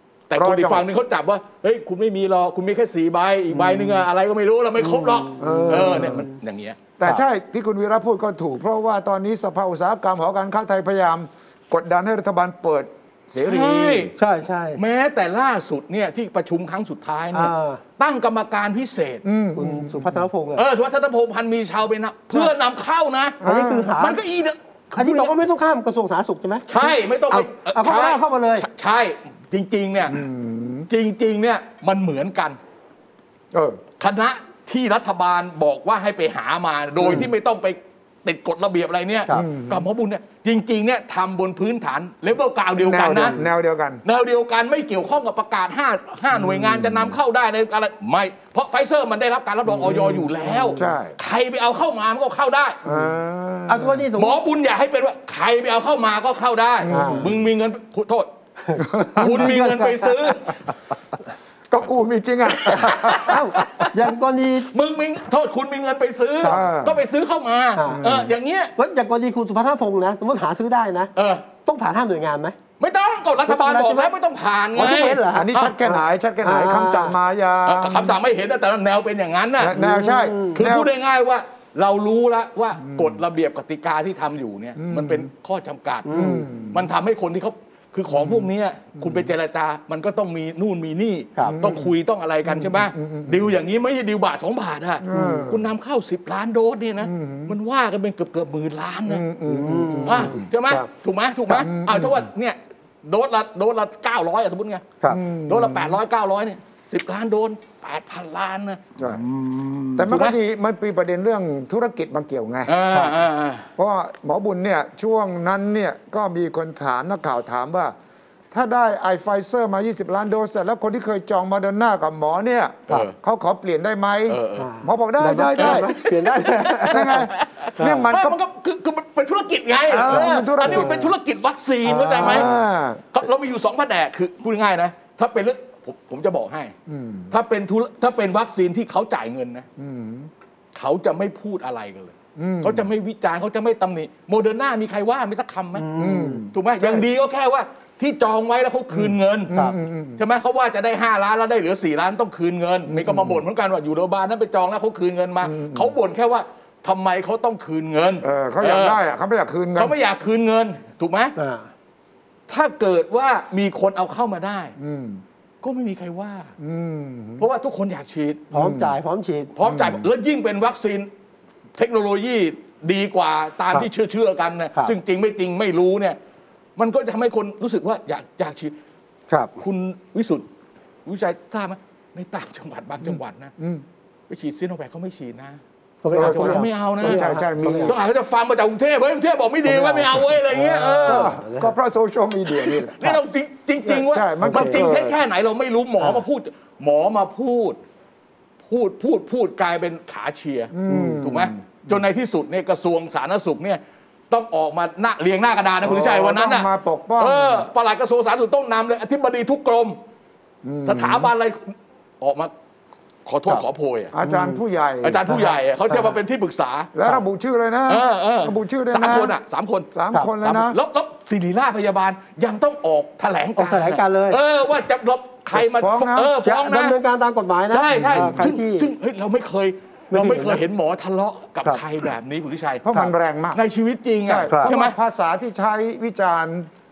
แต่คน รอจัง อีกฝั่งหนึ่งเขาจับว่าเฮ้ยคุณไม่มีหรอกคุณมีแค่สีใบอีกใบหนึ่งอะอะไรก็ไม่รู้เราไม่ครบหรอกเออเนี่ยมันอย่างเงี้ย แต่ใช่ที่คุณวีระพูดก็ถูก เพราะว่าตอนนี้สภาอุตสาหกรรมหอการค้าไทยพยายาม กดดันให้รัฐบาลเปิด เสรี ใช่ ใช่ใช่ แม้แต่ล่าสุดเนี่ยที่ประชุมครั้งสุดท้ายเนี่ย อ่า ตั้งกรรมการพิเศษ อืม คุณสุพัฒนพงษ์อะ เออสุวัฒนพงษ์พันธ์มีชาวเป็นนะเพื่อนำเข้านะ อันนี้คือหา มันก็อีเนย อันนี้บอกว่าไม่ต้องข้ามกระทรวงสาธารณสุขใช่ไหม ใช่ไม่ต้องไป เอาเอาเข้ามา ใช่ เข้ามาเลย ใช่ใช่ จริง ๆ เนี่ยจริง ๆ เนี่ยมันเหมือนกัน เออ คณะที่รัฐบาลบอกว่าให้ไปหามา โดยที่ไม่ต้องไปติดกฎระเบียบอะไรเนี่ย ครับ กับหมอบุญเนี่ยจริง ๆ เนี่ยทำบนพื้นฐานเลเวลกราวเดียวกันนะ แนวเดียวกัน แนวเดียวกันไม่เกี่ยวข้องกับประกาศ5 5หน่วยงานจะนำเข้าได้ในอะไรไม่ เพราะไฟเซอร์มันได้รับการรับรองออยอยู่แล้ว ใช่ ใครไปเอาเข้ามามันก็เข้าได้ อ่า เอาทุกนี่สม ห ม มอ ติ บุญอย่าให้เป็นว่าใครไปเอาเข้ามาก็เข้าได้ อ่ามึ มึงมีเงินขอโท ษ คุณมีเงินไปซื้อ ก็กูมีจริงอ่ะ เอ้าอย่างกรณี มึงมีโทษคุณมีเงินไปซื้อ ครับ ก็ไปซื้อเข้ามา อ่า เอออย่างเงี้ย ว่าอย่างกรณีคุณสุพัฒนพงษ์นะ สมมติหาซื้อได้นะ เออ ต้องผ่านห้าหน่วยงานไหม ไม่ต้องกฎรัฐบาล ไม่ต้บอ อง กใช่ไหแล้วม ไม่ต้องผ่าน อ๋ ไง อทุกเว้นเหรอ อันนี้ชัดแค่ไหนชัดแค่ไหนคำสั่งมายา เออคำสั่งไม่เห็นนะแต่ว่าแนวเป็นอย่างนั้นนะ แนวใช่ คือ แนว พูดได้ง่ายว่าเรารู้แล้วว่ากฎระเบียบกติกาที่ทำอยู่เนี่ยมันเป็นข้อจำกัด มันทำให้คนที่เขาคือของพวกเนี้ยคุณไปเจรจา มันก็ต้องมีนู่นมีนี่ ครับ ต้องคุยต้องอะไรกันใช่ไหมดิวอย่างนี้ไม่ใช่ดิวบาทสองบาทอะคุณนำเข้า 10 ล้านโดสเนี่ยนะมันว่ากันเป็นเกือบเกือบหมื่นล้านนะอ่ะใช่ไหม ครับ ถูกไหมถูกไหมอ้าวถ้าว่าเนี่ยโดสละโดสละเก้าร้อยสมมติไง ครับ โดสละแปดร้อยเก้าร้อยเนี่ยสิบล้านโดนแปดพันล้านนะ ใช่แต่มันก็ดีมันมีประเด็นเรื่องธุรกิจมาเกี่ยวไง อ่าอ่าอ่า เพราะว่าหมอบุญเนี่ยช่วงนั้นเนี่ยก็มีคนถามนักข่าวถามว่า ถ้าได้ไอไฟเซอร์มา 20 ล้านโดสแล้วคนที่เคยจองมาเดอร์นากับหมอเนี่ย เออ เขาขอเปลี่ยนได้ไหม เออเออ หมอบอกได้ได้ได้ หมเปลี่ยนได้ นั่นไงเนี่ยมัน ไม่ ก็ มันก็คือคือมันเป็นธุรกิจไง เออมันธุรกิจ อันนี้มันเป็นธุรกิจวัคซีนเข้าใจไหม อ่า ก็เรามีอยู่สองแผนกคือพูดง่ายๆนะ ถ้าเป็นเรื่องผมผมจะบอกให้ ถ้าเป็นธุรถ้าเป็นวัคซีนที่เขาจ่ายเงินนะเขาจะไม่พูดอะไรกันเลย เขาจะไม่วิจารณ์เขาจะไม่ตำหนิโมเดอร์นามีใครว่ามีสักคำไหมถูกไหมยังดีก็แค่ว่าที่จองไว้แล้วเขาคืนเงิน ครับ ใช่ไหมเขาว่าจะได้ 5 ล้านแล้วได้เหลือ 4 ล้านต้องคืนเงินนี่ก็มาบ่นเหมือนกันว่าอยู่โรงพยาบาลนั้นไปจองแล้วเขาคืนเงินมาเขาบ่นแค่ว่าทำไมเขาต้องคืนเงิน เออเขาอยากได้อะเขาไม่อยากคืนเงิน เขาไม่อยากคืนเงิน ถูกไหม อ่า ถ้าเกิดว่ามีคนเอาเข้ามาได้ อืม ก็ไม่มีใครว่า อืม เพราะว่าทุกคนอยากฉีด พร้อมจ่ายพร้อมฉีด พร้อมจ่ายแล้วยิ่งเป็นวัคซีนเทคโนโลยีดีกว่าตาม ครับ ที่เชื่อเชื่อๆกันนะครับ ซึ่งจริงไม่จริงไม่รู้เนี่ย มันก็จะทำให้คนรู้สึกว่าอยากอยากฉีด ครับ คุณวิสุทธิ์วิจัยทราบไหมในต่างจังหวัดบางจังหวัดนะ อืม ไปฉีดซีโนแวคเขาไม่ฉีดนะ ก็ไม่เอาก็ ไม่เอานะ ใช่ใช่มี ก็อาจจะฟังมาจากกรุงเทพเฮ้ยกรุงเทพบอกไม่ดีว่าไม่เอาเว้ยอะไรเงี้ยเออ ก็เพราะโซเชียลมีเดียนี่แหละ นี่เราจริงจริงๆว่า ใช่มันก็ มันจริง เกิ แค่ ด แค่ไหนเราไม่รู้หมอมาพูด หมอมาพูด พูดพูดพูดกลายเป็นขาเชียร์ถูกไหมจนในที่สุดเนี่ยกระทรวงสาธารณสุขเนี่ย ต้องออกมาหน้าเรียงหน้ากระดานนะคุณวิชัยวันนั้น ต้ น่ะ องมาปกป้อง เออปลัดกระทรวงสาธารณสุขต้องนำเลยอธิบดีทุกกรม สถาบันอะไรออกมาขอโทษขอโพยอะ อาจารย์ผู้ใหญ่ อาจารย์ผู้ใหญ่อะเขาจะมาเป็นที่ปรึกษา แล้วระบุชื่อเลยนะ เออเออ ระบุชื่อด้วย สาม นะ คนอ่ะสามคน สามคนเลย สาม นะ แล้วแล้วศิริราชพยาบาลยังต้องออกแถลง อ การ อก ณ์ แถลงการณ์เลย เออว่าจะรับใครมา ฟ้องนะ เออฟ้อง จะ นะ ดำเนินการตามกฎหมายนะ ใช่ใช่ อ่าใคร ซึ่ง ที่ ซึ่งเฮ้ยเราไม่เคย ไม่เคย เราไม่เคยเห็นหมอทะเลาะกับ ครับ ใครแบบนี้คุณทิชัย เพราะมันแรงมาก ในชีวิตจริงอ่ะ เพราะ ใช่ไหม ว่าภาษาที่ใช้วิจารณ์